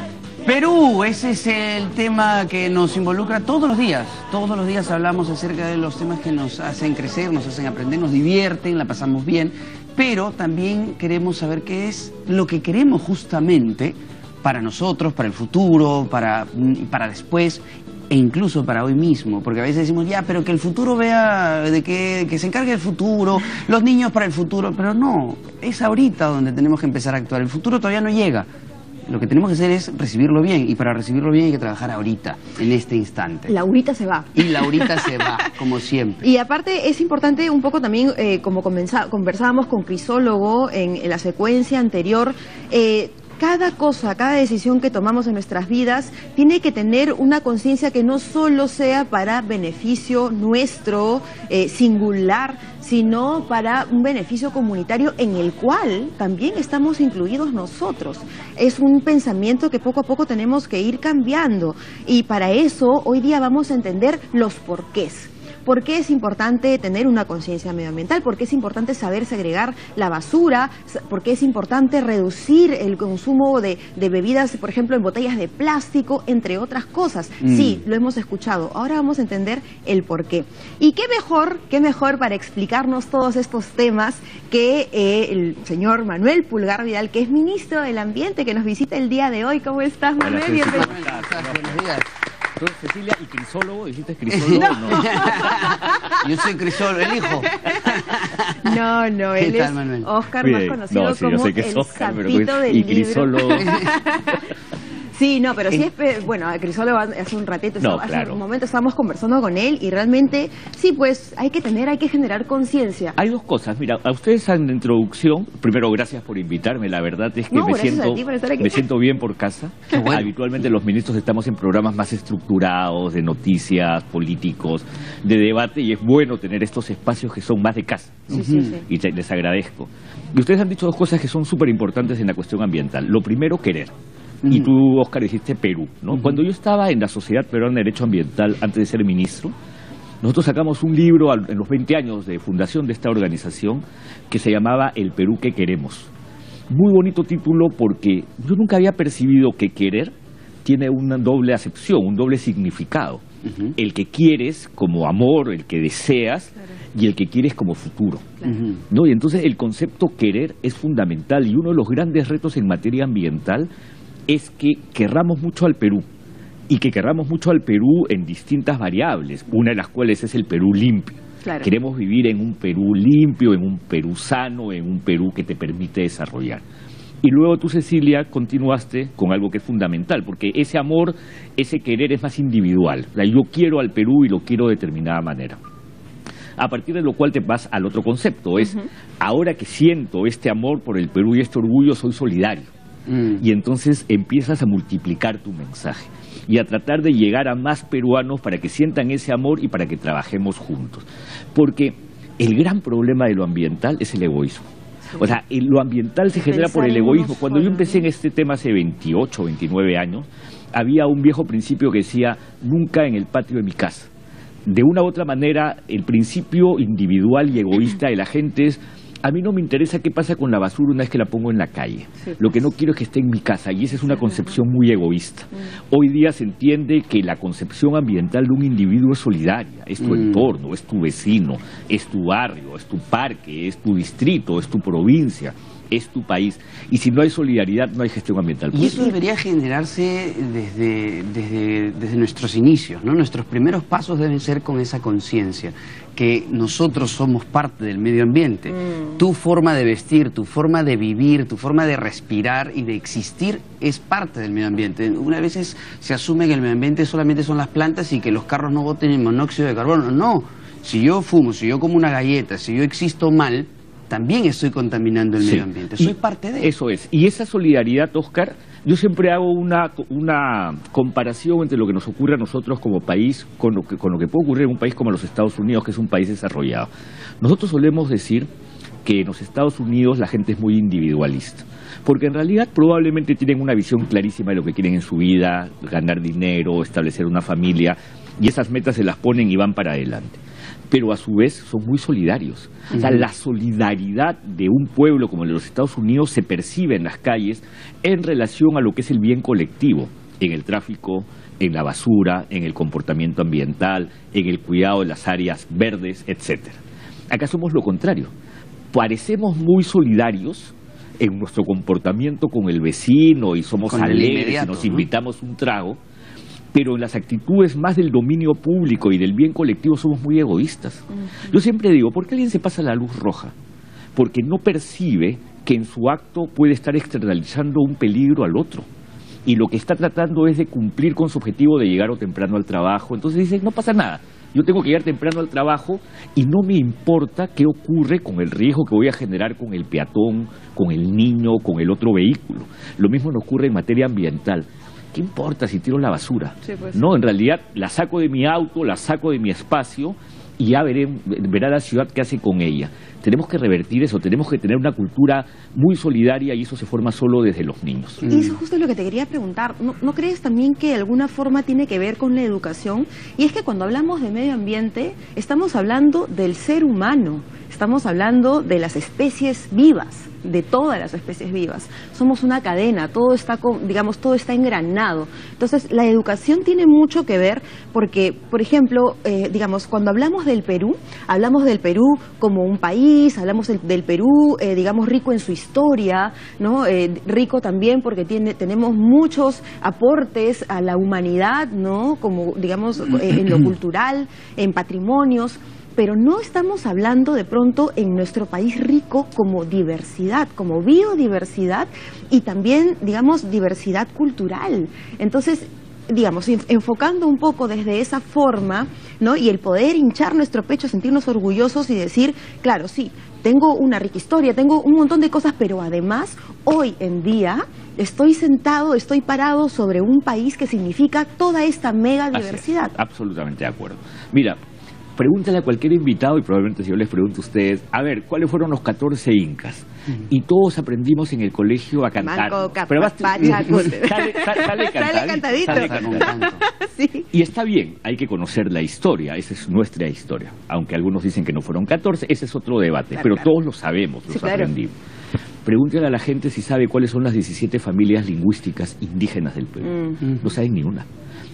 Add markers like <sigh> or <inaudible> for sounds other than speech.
Perú, ese es el tema que nos involucra todos los días. Todos los días hablamos acerca de los temas que nos hacen crecer, nos hacen aprender, nos divierten, la pasamos bien. Pero también queremos saber qué es lo que queremos justamente para nosotros, para el futuro, para, para después e incluso para hoy mismo, porque a veces decimos, ya, pero que el futuro vea, de que, que se encargue el futuro, los niños para el futuro, pero no, es ahorita donde tenemos que empezar a actuar, el futuro todavía no llega. Lo que tenemos que hacer es recibirlo bien, y para recibirlo bien hay que trabajar ahorita, en este instante. Laurita se va. Y Laurita se va, <laughs> como siempre. Y aparte es importante un poco también, eh, como conversábamos con Crisólogo en, en la secuencia anterior, eh, cada cosa, cada decisión que tomamos en nuestras vidas tiene que tener una conciencia que no solo sea para beneficio nuestro, eh, singular, sino para un beneficio comunitario en el cual también estamos incluidos nosotros. Es un pensamiento que poco a poco tenemos que ir cambiando y para eso hoy día vamos a entender los porqués. ¿Por qué es importante tener una conciencia medioambiental? ¿Por qué es importante saber segregar la basura? ¿Por qué es importante reducir el consumo de, bebidas, por ejemplo, en botellas de plástico, entre otras cosas? Mm. Sí, lo hemos escuchado. Ahora vamos a entender el por qué. Y qué mejor, qué mejor para explicarnos todos estos temas que eh, el señor Manuel Pulgar Vidal, que es ministro del Ambiente, que nos visita el día de hoy. ¿Cómo estás, Manuel? Bienvenido. Buenos días. Cecilia y crisólogo, ¿dijiste crisólogo? No. no. <laughs> Yo soy crisólogo, el hijo. <laughs> No, no, él es Oscar, más conocido no, sí, como sé que es Oscar, pero, y crisólogo. <laughs> Sí, no, pero sí es, bueno, Crisólogo hace un ratito, hace un momento estábamos conversando con él y realmente, sí, pues hay que tener, hay que generar conciencia. Hay dos cosas, mira, a ustedes en la introducción, primero gracias por invitarme, la verdad es que me, siento, me siento bien por casa. <laughs> Habitualmente los ministros estamos en programas más estructurados, de noticias, políticos, de debate, y es bueno tener estos espacios que son más de casa. Sí, sí, sí. Y les agradezco. Y ustedes han dicho dos cosas que son súper importantes en la cuestión ambiental. Lo primero, querer y tú, Oscar, dijiste Perú. ¿no? Cuando yo estaba en la Sociedad Peruana de Derecho Ambiental, antes de ser ministro, nosotros sacamos un libro en los 20 años de fundación de esta organización que se llamaba El Perú que queremos. Muy bonito título porque yo nunca había percibido que querer tiene una doble acepción, un doble significado. El que quieres como amor, el que deseas, y el que quieres como futuro. ¿no? Y entonces el concepto querer es fundamental y uno de los grandes retos en materia ambiental es que querramos mucho al Perú y que querramos mucho al Perú en distintas variables, una de las cuales es el Perú limpio. Queremos vivir en un Perú limpio, en un Perú sano, en un Perú que te permite desarrollar. Y luego tú, Cecilia, continuaste con algo que es fundamental, porque ese amor, ese querer es más individual. yo quiero al Perú y lo quiero de determinada manera. A partir de lo cual te vas al otro concepto, es, ahora que siento este amor por el Perú y este orgullo, soy solidario. Mm. Y entonces empiezas a multiplicar tu mensaje y a tratar de llegar a más peruanos para que sientan ese amor y para que trabajemos juntos. Porque el gran problema de lo ambiental es el egoísmo. O sea, lo ambiental se genera por el egoísmo. Cuando yo empecé en este tema hace 28, 29 años, había un viejo principio que decía, nunca en el patio de mi casa. De una u otra manera, el principio individual y egoísta de la gente es a mí no me interesa qué pasa con la basura una vez que la pongo en la calle. Lo que no quiero es que esté en mi casa y esa es una concepción muy egoísta. Mm. Hoy día se entiende que la concepción ambiental de un individuo es solidaria, es tu mm. entorno, es tu vecino, es tu barrio, es tu parque, es tu distrito, es tu provincia es tu país. Y si no hay solidaridad, no hay gestión ambiental. Y eso debería generarse desde, desde, desde nuestros inicios, ¿no? Nuestros primeros pasos deben ser con esa conciencia, que nosotros somos parte del medio ambiente. Mm. Tu forma de vestir, tu forma de vivir, tu forma de respirar y de existir es parte del medio ambiente. Una veces se asume que el medio ambiente solamente son las plantas y que los carros no boten monóxido de carbono. No, si yo fumo, si yo como una galleta, si yo existo mal, también estoy contaminando el medio ambiente. Soy parte de eso. es. Y esa solidaridad, Oscar, yo siempre hago una, una comparación entre lo que nos ocurre a nosotros como país con lo, que, con lo que puede ocurrir en un país como los Estados Unidos, que es un país desarrollado. Nosotros solemos decir que en los Estados Unidos la gente es muy individualista, porque en realidad probablemente tienen una visión clarísima de lo que quieren en su vida, ganar dinero, establecer una familia, y esas metas se las ponen y van para adelante. Pero a su vez son muy solidarios. O sea, la solidaridad de un pueblo como el de los Estados Unidos se percibe en las calles en relación a lo que es el bien colectivo, en el tráfico, en la basura, en el comportamiento ambiental, en el cuidado de las áreas verdes, etcétera. Acá somos lo contrario. Parecemos muy solidarios en nuestro comportamiento con el vecino y somos alegres y nos invitamos un trago, pero en las actitudes más del dominio público y del bien colectivo somos muy egoístas. Yo siempre digo, ¿por qué alguien se pasa la luz roja? Porque no percibe que en su acto puede estar externalizando un peligro al otro. Y lo que está tratando es de cumplir con su objetivo de llegar o temprano al trabajo. Entonces dice, no pasa nada, yo tengo que llegar temprano al trabajo y no me importa qué ocurre con el riesgo que voy a generar con el peatón, con el niño, con el otro vehículo. Lo mismo nos ocurre en materia ambiental. ¿Qué importa si tiro la basura? Pues. No, en realidad la saco de mi auto, la saco de mi espacio y ya veré, verá la ciudad qué hace con ella. Tenemos que revertir eso, tenemos que tener una cultura muy solidaria y eso se forma solo desde los niños. Y eso justo es lo que te quería preguntar. ¿No, ¿No, crees también que de alguna forma tiene que ver con la educación? Y es que cuando hablamos de medio ambiente, estamos hablando del ser humano, estamos hablando de las especies vivas de todas las especies vivas. Somos una cadena, todo está, digamos, todo está engranado. Entonces, la educación tiene mucho que ver porque, por ejemplo, eh, digamos, cuando hablamos del Perú, hablamos del Perú como un país, hablamos del, Perú, eh, digamos, rico en su historia, ¿no? Eh, rico también porque tiene, tenemos muchos aportes a la humanidad, ¿no? Como, digamos, en lo <clears throat> cultural, en patrimonios pero no estamos hablando de pronto en nuestro país rico como diversidad, como biodiversidad y también, digamos, diversidad cultural. Entonces, digamos, enfocando un poco desde esa forma, ¿no? Y el poder hinchar nuestro pecho, sentirnos orgullosos y decir, claro, sí, tengo una rica historia, tengo un montón de cosas, pero además, hoy en día, estoy sentado, estoy parado sobre un país que significa toda esta mega diversidad. absolutamente de acuerdo. Mira, Pregúntale a cualquier invitado, y probablemente si yo les pregunto a ustedes, a ver, ¿cuáles fueron los 14 incas? Y todos aprendimos en el colegio a cantar. Pero <laughs> sale, cantadito. <laughs> Y está bien, hay que conocer la historia, esa es nuestra historia. Aunque algunos dicen que no fueron 14, ese es otro debate, pero todos lo sabemos, los aprendimos. Pregúntale a la gente si sabe cuáles son las 17 familias lingüísticas indígenas del Perú. No saben ni una.